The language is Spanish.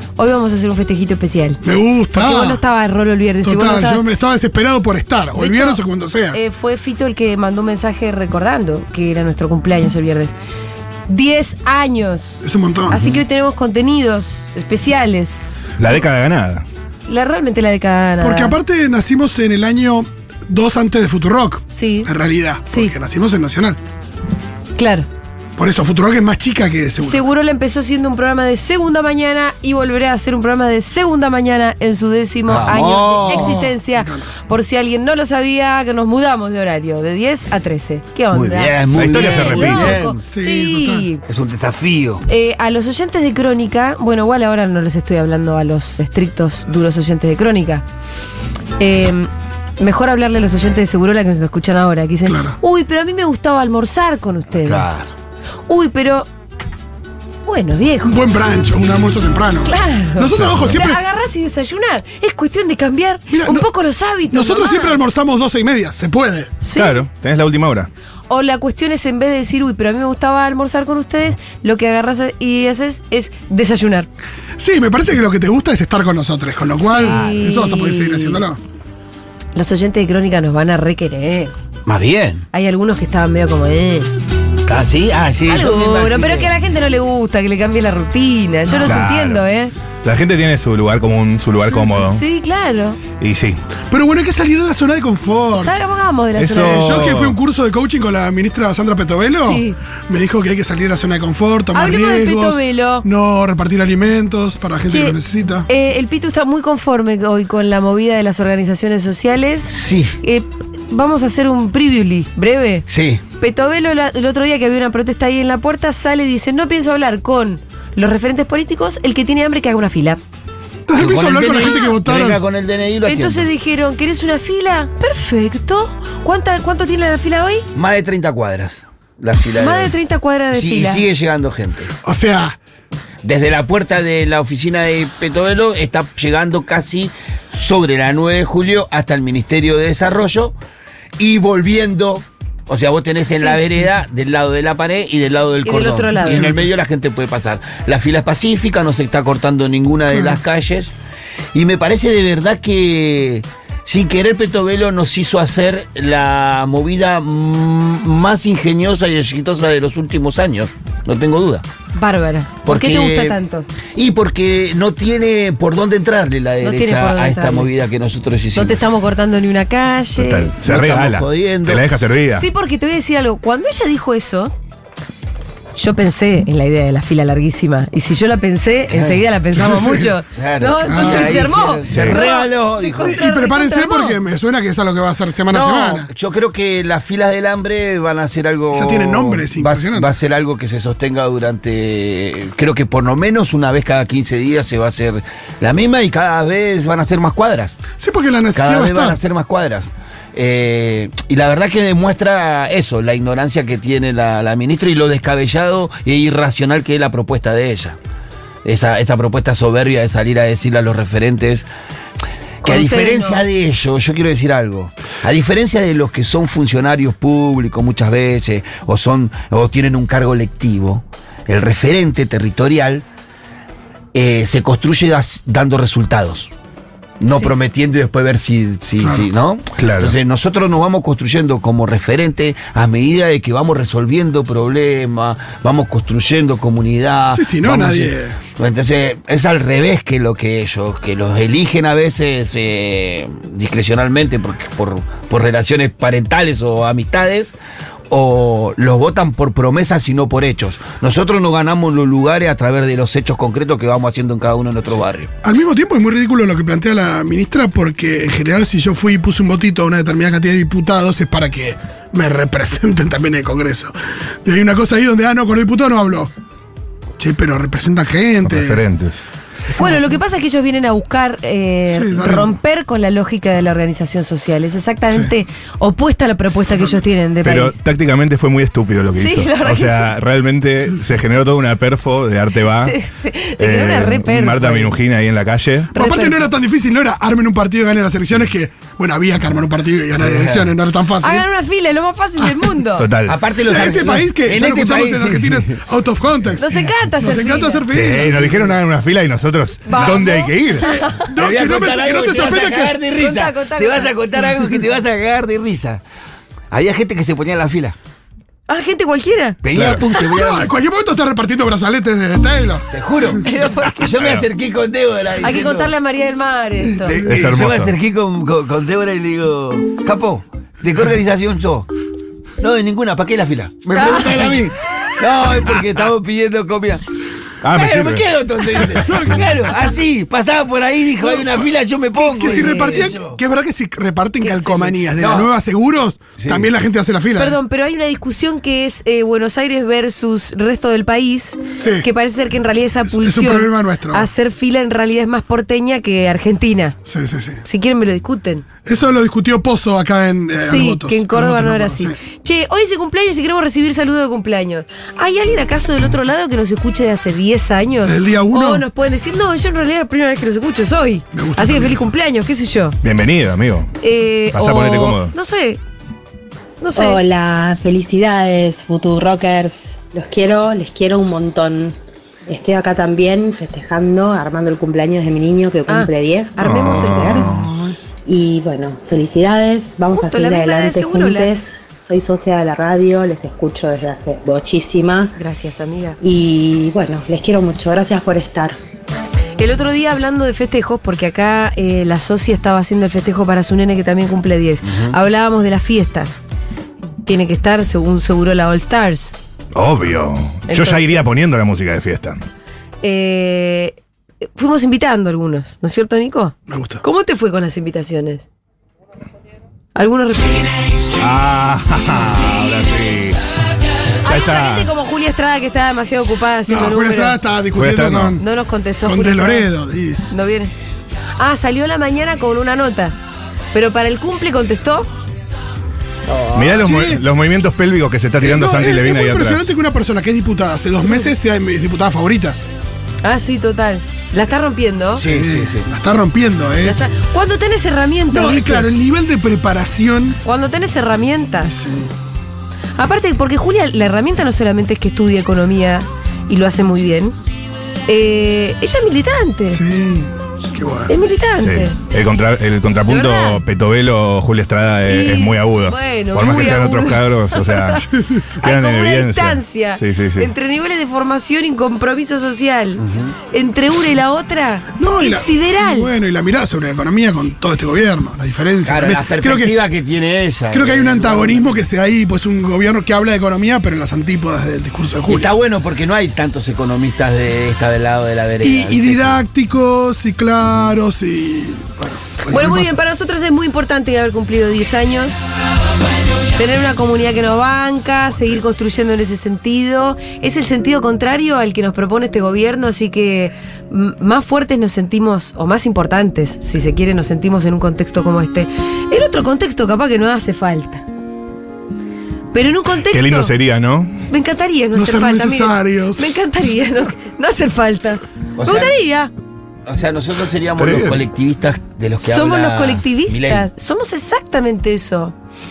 hoy vamos a hacer un festejito especial. Me gusta. Porque vos no estabas, Rolo, el viernes. y vos no Ah, Total, estabas- yo me estaba desesperado por estar, o De el hecho, viernes o cuando sea. eh, fue Fito el que mandó un mensaje recordando que era nuestro cumpleaños el viernes. 10 años. es un montón. Así que hoy tenemos contenidos especiales. La década ganada. La, realmente la década. ganada. Porque aparte nacimos en el año 2 antes de Futurock, Sí, en realidad. Sí. Porque nacimos en Nacional. claro. Por eso, Futurock es más chica que seguro. Seguro la empezó siendo un programa de segunda mañana y volverá a ser un programa de segunda mañana en su décimo año de existencia. Por si alguien no lo sabía, que nos mudamos de horario, de 10 a 13. ¿Qué onda? Muy bien, muy La historia bien. se repite. ¿eh? loco. Bien. Sí, Sí. Es un desafío. Eh, a los oyentes de Crónica, bueno, igual ahora no les estoy hablando a los estrictos, duros oyentes de Crónica. Eh, mejor hablarle a los oyentes de Segurola que nos escuchan ahora, que dicen, Claro. uy, pero a mí me gustaba almorzar con ustedes. Claro. Uy, pero... Bueno, viejo. Un buen brancho, un almuerzo temprano. Claro. Nosotros, ojo, siempre. Agarrás y desayunás. Es cuestión de cambiar Mira, un no- poco los hábitos. Nosotros mamá. siempre almorzamos 12 y media, se puede. Sí. Claro, tenés la última hora. O la cuestión es, en vez de decir, uy, pero a mí me gustaba almorzar con ustedes, lo que agarras y haces es desayunar. Sí, me parece que lo que te gusta es estar con nosotros, con lo cual, Sí. eso vas a poder seguir haciéndolo. Los oyentes de Crónica nos van a requerer. Más bien. Hay algunos que estaban medio como, eh. Ah, sí, ah, sí. eso me Alguno, imaginé. pero que a la gente no le gusta, que le cambie la rutina. Yo los Claro. entiendo, ¿eh? La gente tiene su lugar común, su lugar cómodo. Sí, claro. Y sí. Pero bueno, hay que salir de la zona de confort. Salgamos de la Eso- zona de Eh, Yo que fui a un curso de coaching con la ministra Sandra Petovelo, Sí. me dijo que hay que salir de la zona de confort, tomar Hablemos de riesgos, Petovelo. no repartir alimentos para gente Che, que lo necesita. eh, el Pitu está muy conforme hoy con la movida de las organizaciones sociales. Sí. Eh, vamos a hacer un previously breve. Sí. Petovelo la- el otro día que había una protesta ahí en la puerta sale y dice, no pienso hablar con los referentes políticos, el que tiene hambre que haga una fila. Entonces empiezo a hablar con la gente que Venga votaron. con el DNI lo Entonces atiendo. dijeron, ¿querés una fila? Perfecto. ¿Cuánta, ¿Cuánto tiene la fila hoy? Más de 30 cuadras. La fila Más de 30 cuadras de Sí, fila. Y sigue llegando gente. O sea, Desde la puerta de la oficina de Petovelo está llegando casi sobre la 9 de julio hasta el Ministerio de Desarrollo y volviendo. O sea, vos tenés en Sí, la sí. vereda del lado de la pared y del lado del Y del cordón. otro lado. Y en el medio la gente puede pasar. La fila es pacífica, no se está cortando ninguna de las calles. Y me parece de verdad que sin querer Petovelo nos hizo hacer la movida mm, más ingeniosa y exitosa de los últimos años. No tengo duda. Bárbara. ¿Por qué te Porque- gusta tanto? Y porque no tiene por dónde entrarle la No tiene derecha por dónde a esta entrarle. movida que nosotros hicimos. No te estamos cortando ni una calle. Total. Se No regala. estamos jodiendo. Te la deja servida. Sí, porque te voy a decir algo. Cuando ella dijo eso, yo pensé en la idea de la fila larguísima. Y si yo la pensé, enseguida la pensamos mucho. Claro. ¿No? Entonces Ah, se ahí armó. se- se No, regaló, se dijo. contra- y prepárense recontra porque armó. me suena que es a lo que va a ser semana a No, semana. yo creo que las filas del hambre van a ser algo. Ya tienen nombres, va, impresionante. va a ser algo que se sostenga durante. Creo que por lo menos una vez cada 15 días se va a hacer la misma y cada vez van a ser más cuadras. Sí, porque la Cada necesidad va a vez van a estar. ser más cuadras. Eh, y la verdad que demuestra eso, la ignorancia que tiene la, la ministra y lo descabellado e irracional que es la propuesta de ella. Esa, esa propuesta soberbia de salir a decirle a los referentes que a Con diferencia freno. de ellos, yo quiero decir algo, a diferencia de los que son funcionarios públicos muchas veces o, son, o tienen un cargo electivo, el referente territorial eh, se construye das- dando resultados. No Sí. prometiendo y después ver si, si, si, ¿no? Claro. Entonces nosotros nos vamos construyendo como referente a medida de que vamos resolviendo problemas, vamos construyendo comunidad. Sí, sí, no, Ah, vamos- nadie- Entonces es al revés que lo que ellos, que los eligen a veces eh, discrecionalmente por, por, por relaciones parentales o amistades, o los votan por promesas y no por hechos. Nosotros nos ganamos los lugares a través de los hechos concretos que vamos haciendo en cada uno de nuestros barrios. Al mismo tiempo es muy ridículo lo que plantea la ministra porque en general si yo fui y puse un votito a una determinada cantidad de diputados es para que me representen también en el Congreso. Y hay una cosa ahí donde, ah, no, con los diputados no hablo. Che, pero representan Con gente. referentes. Bueno, lo que pasa es que ellos vienen a buscar eh, Sí, dale. romper con la lógica de la organización social. Es exactamente opuesta a la propuesta que ellos tienen de Pero país. tácticamente fue muy estúpido lo que Sí, hizo. la verdad o sea, realmente se generó toda una perfo de arte va. Se- se- se creó una re perfo. Marta Minujín ahí en la calle. Aparte no era tan difícil, no era armen un partido y ganen las elecciones que Bueno, había que armar un partido y ganar elecciones, no era tan fácil. Hagan una fila, es lo más fácil del mundo. Total. Aparte los En este argentinos- país que ya en lo este escuchamos país, en sí. Argentina es out of context. Nos encanta hacer Nos encanta fila. hacer Sí, fila. nos dijeron hagan una fila y nosotros, Vamos. ¿dónde hay que ir? No, voy a que no, me- contar que no algo te vas a sorprenda cagar que. de risa. Contá, contá, te vas contá. a contar algo que te vas a cagar de risa. Había gente que se ponía en la fila. Ah, gente cualquiera. Pedía Claro. punto, No, en cualquier momento está repartiendo brazaletes de Taylor. te juro. Pero ¿por qué? Yo me acerqué con Débora. Hay que diciendo- contarle a María del Mar esto. Sí, Es eh, Yo me hermoso. acerqué con, con- con Débora y le digo, Capo, ¿de qué organización sos? No, de ninguna, ¿para qué la fila? Me Ah. preguntan a mí. No, es porque estamos pidiendo copia. Ah, me Claro, me, sirve. quedo entonces. dice. Claro, así, pasaba por ahí, dijo, hay una fila, yo me pongo. Que si Y- repartían, yo- que es verdad que si reparten Qué calcomanías de excelente. la No. nueva seguros, también la gente hace la fila. ¿eh? Perdón, pero hay una discusión que es eh, Buenos Aires versus resto del país, Sí. que parece ser que en realidad esa es un pulsión problema nuestro. a hacer fila en realidad es más porteña que argentina. Sí, sí, sí. Si quieren me lo discuten. Eso lo discutió Pozo acá en eh, a los sí, votos. que en Córdoba A los votos no era me así. acuerdo, sí. Che, hoy es el cumpleaños y queremos recibir saludos de cumpleaños. ¿Hay alguien acaso del otro lado que nos escuche de hace 10 años? ¿Del día uno? O nos pueden decir, no, yo en realidad la primera vez que los escucho es hoy. Me gusta Así que también feliz eso. cumpleaños, qué sé yo. Bienvenido, amigo. Eh, Pasá, o- ponete cómodo. No sé. No sé. Hola, felicidades, Futurockers. Los quiero, les quiero un montón. Estoy acá también festejando, armando el cumpleaños de mi niño que Ah, cumple 10. Armemos Ah. el Y bueno, felicidades, vamos Justo a seguir la misma edad, adelante seguro, la- juntos. Soy socia de la radio, les escucho desde hace muchísima. Gracias, amiga. Y bueno, les quiero mucho, gracias por estar. El otro día hablando de festejos, porque acá eh, la socia estaba haciendo el festejo para su nene que también cumple 10. Hablábamos de la fiesta. Tiene que estar, según seguro la All Stars. Obvio. Yo ya Entonces- iría poniendo la música de fiesta. Eh, fuimos invitando algunos, ¿no es cierto, Nico? Me gusta. ¿Cómo te fue con las invitaciones? Algunos Ah, ahora sí. Ya Hay gente está. como Julia Estrada que está demasiado ocupada haciendo No, Julia números. Ah, Estrada estaba discutiendo Julia Estrada con, No nos contestó. con Julia De Estrada. Loredo. y- No viene. Ah, salió a la mañana con una nota. Pero para el cumple contestó. Mirá los, Sí. mo- los movimientos pélvicos que se está tirando No, Santi es, es Levina muy ahí atrás. impresionante que una persona que es diputada hace dos meses sea de mis diputadas favoritas. Ah, sí, total. La está rompiendo. Sí, sí, sí. Eh, La está rompiendo, ¿eh? La está- Cuando tenés herramientas, No, y ¿viste? claro, el nivel de preparación. Cuando tenés herramientas. es, eh, Aparte, porque Julia, la herramienta no solamente es que estudia economía y lo hace muy bien. Eh, ella es militante. Sí. Qué Es bueno. militante. Sí. El, contra- el ¿De verdad? contrapunto Petovelo-Julia Estrada eh, es, Y- es muy agudo. bueno, Por más muy que sean agudo. otros cabros, o sea, Hay quedan como en una evidencia. distancia Sí, sí, sí. entre niveles de formación y compromiso social. Entre una y la otra. No, y es la- sideral. y bueno, y la mirada sobre la economía con todo este gobierno, la diferencia. Claro, también. la creo, que, perspectiva que, tiene ella. eh, creo que hay un antagonismo que se da ahí, pues un gobierno que habla de economía, pero en las antípodas del discurso de Y Está Julia. bueno porque no hay tantos economistas de esta del lado de la vereda. Y, y ¿viste? didácticos y claros y. Bueno, Bueno, muy pasa. bien, para nosotros es muy importante haber cumplido 10 años, tener una comunidad que nos banca, seguir construyendo en ese sentido. Es el sentido contrario al que nos propone este gobierno, así que m- más fuertes nos sentimos, o más importantes, si se quiere, nos sentimos en un contexto como este. En otro contexto capaz que no hace falta. Pero en un contexto... Qué lindo sería, ¿no? Me encantaría no, No hacer ser falta. miren. necesarios. me encantaría no, no hacer falta. me sea, gustaría. O sea, nosotros seríamos Está los bien. colectivistas de los que Somos habla los colectivistas. Milei. Somos exactamente eso.